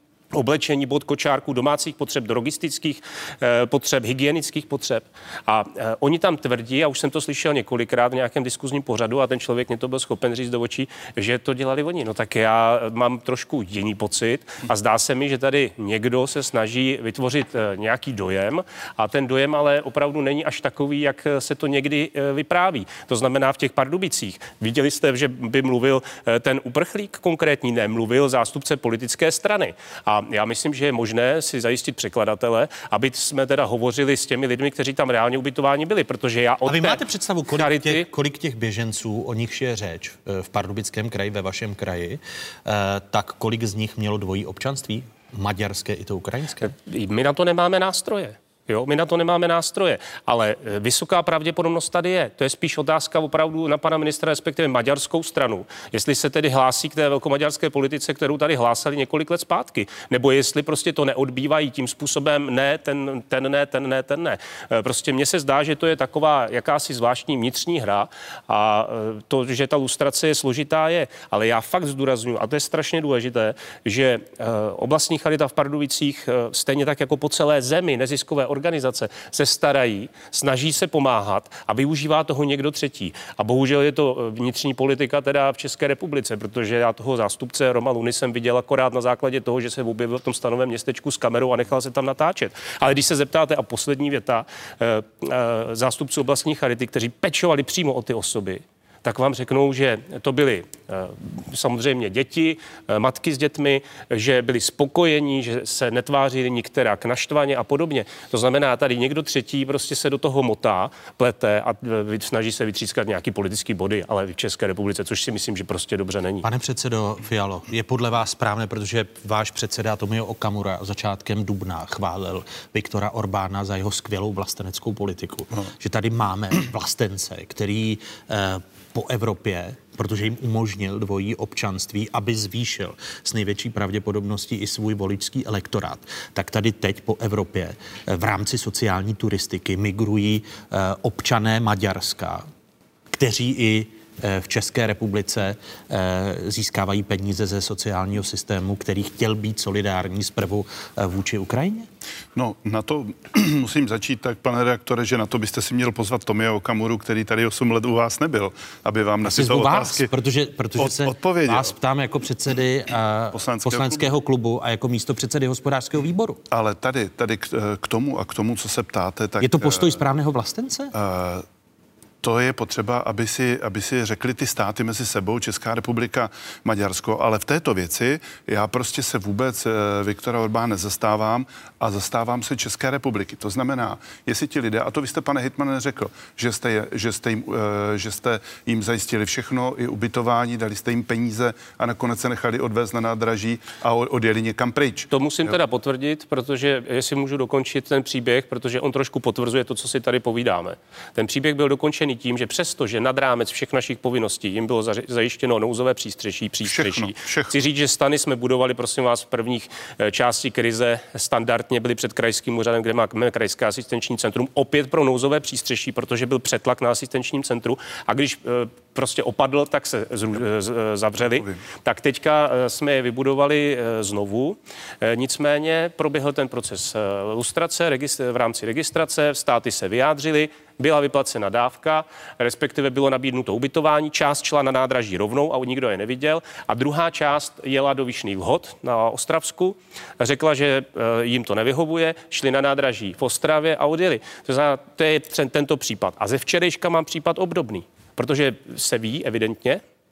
oblečení, bod kočárku, domácích potřeb, drogistických eh, potřeb, hygienických potřeb. A eh, oni tam tvrdí, a už jsem to slyšel několikrát v nějakém diskuzním pořadu, a ten člověk mě to byl schopen říct do očí, že to dělali oni. No tak já mám trošku jiný pocit a zdá se mi, že tady někdo se snaží vytvořit eh, nějaký dojem a ten dojem ale opravdu není až takový, jak se to někdy vypráví. To znamená v těch Pardubicích. Viděli jste, že by mluvil ten uprchlík konkrétní, nemluvil zástupce politické strany. A já myslím, že je možné si zajistit překladatele, aby jsme teda hovořili s těmi lidmi, kteří tam reálně ubytováni byli, protože já od A vy máte představu, kolik, charity... těch, kolik těch běženců, o nich je řeč eh, v Pardubickém kraji, ve vašem kraji, eh, tak kolik z nich mělo dvojí občanství? Maďarské i to ukrajinské? My na to nemáme nástroje. Jo, my na to nemáme nástroje, ale e, vysoká pravděpodobnost tady je. To je spíš otázka opravdu na pana ministra, respektive maďarskou stranu. Jestli se tedy hlásí k té velkomaďarské politice, kterou tady hlásali několik let zpátky, nebo jestli prostě to neodbývají tím způsobem ne, ten, ten ne, ten ne, ten ne. E, prostě mně se zdá, že to je taková jakási zvláštní vnitřní hra a e, to, že ta lustrace je složitá, je. Ale já fakt zdůraznuju, a to je strašně důležité, že oblastní charita v Pardubicích stejně tak jako po celé zemi neziskové organizace se starají, snaží se pomáhat a využívá toho někdo třetí. A bohužel je to eh, vnitřní politika teda v České republice, protože já toho zástupce Roma Luny jsem viděl akorát na základě toho, že se objevil v tom stanovém městečku s kamerou a nechal se tam natáčet. Ale když se zeptáte, a poslední věta, eh, eh, zástupců oblastní charity, kteří pečovali přímo o ty osoby, tak vám řeknou, že to byly eh, samozřejmě děti, eh, matky s dětmi, že byli spokojení, že se netvářili nikterak naštvaně a podobně. To znamená, tady někdo třetí prostě se do toho motá, plete a eh, snaží se vytřískat nějaký politický body, ale v České republice, což si myslím, že prostě dobře není. Pane předsedo Fialo, je podle vás správné, protože váš předseda Tomio Okamura začátkem dubna chválil Viktora Orbána za jeho skvělou vlasteneckou politiku, no. že tady máme vlastence, který eh, po Evropě, protože jim umožnil dvojí občanství, aby zvýšil s největší pravděpodobností i svůj voličský elektorát. Tak tady teď po Evropě eh, v rámci sociální turistiky migrují eh, občané Maďarska, kteří i v České republice eh, získávají peníze ze sociálního systému, který chtěl být solidární zprvu eh, vůči Ukrajině? No, na to musím začít tak, pane redaktore, že na to byste si měl pozvat Tomio Okamuru, který tady 8 let u vás nebyl, aby vám na tyto otázky vás, protože, protože od, se odpověděl. vás ptám jako předsedy poslanského, poslanského klubu. klubu a jako místo předsedy hospodářského výboru. Ale tady, tady k, k tomu a k tomu, co se ptáte, tak... Je to postoj správného vlastence? Uh, to je potřeba, aby si, aby si řekli ty státy mezi sebou, Česká republika, Maďarsko, ale v této věci já prostě se vůbec eh, Viktora Orbán nezastávám a zastávám se České republiky. To znamená, jestli ti lidé, a to vy jste, pane Hitman, řekl, že jste, že, jste jim, eh, že jste jim zajistili všechno, i ubytování, dali jste jim peníze a nakonec se nechali odvést na nádraží a odjeli někam pryč. To musím jo. teda potvrdit, protože jestli můžu dokončit ten příběh, protože on trošku potvrzuje to, co si tady povídáme. Ten příběh byl dokončený dány tím, že přesto, že nad rámec všech našich povinností jim bylo zajištěno nouzové přístřeší, přístřeší. Všechno, všechno. Chci říct, že stany jsme budovali, prosím vás, v prvních eh, části krize standardně byli před krajským úřadem, kde máme krajské asistenční centrum, opět pro nouzové přístřeší, protože byl přetlak na asistenčním centru. A když eh, prostě opadl, tak se zru, zavřeli. Tak teďka eh, jsme je vybudovali znovu. Nicméně proběhl ten proces lustrace v rámci registrace, státy se vyjádřili, byla vyplacena dávka, respektive bylo nabídnuto ubytování, část šla na nádraží rovnou a nikdo je neviděl a druhá část jela do Vyšných vhod na Ostravsku, řekla, že eh, jim to nevyhovuje, šli na nádraží v Ostravě a odjeli. To, znamená, to je tento případ. A ze včerejška mám případ obdobný, protože se ví evidentně,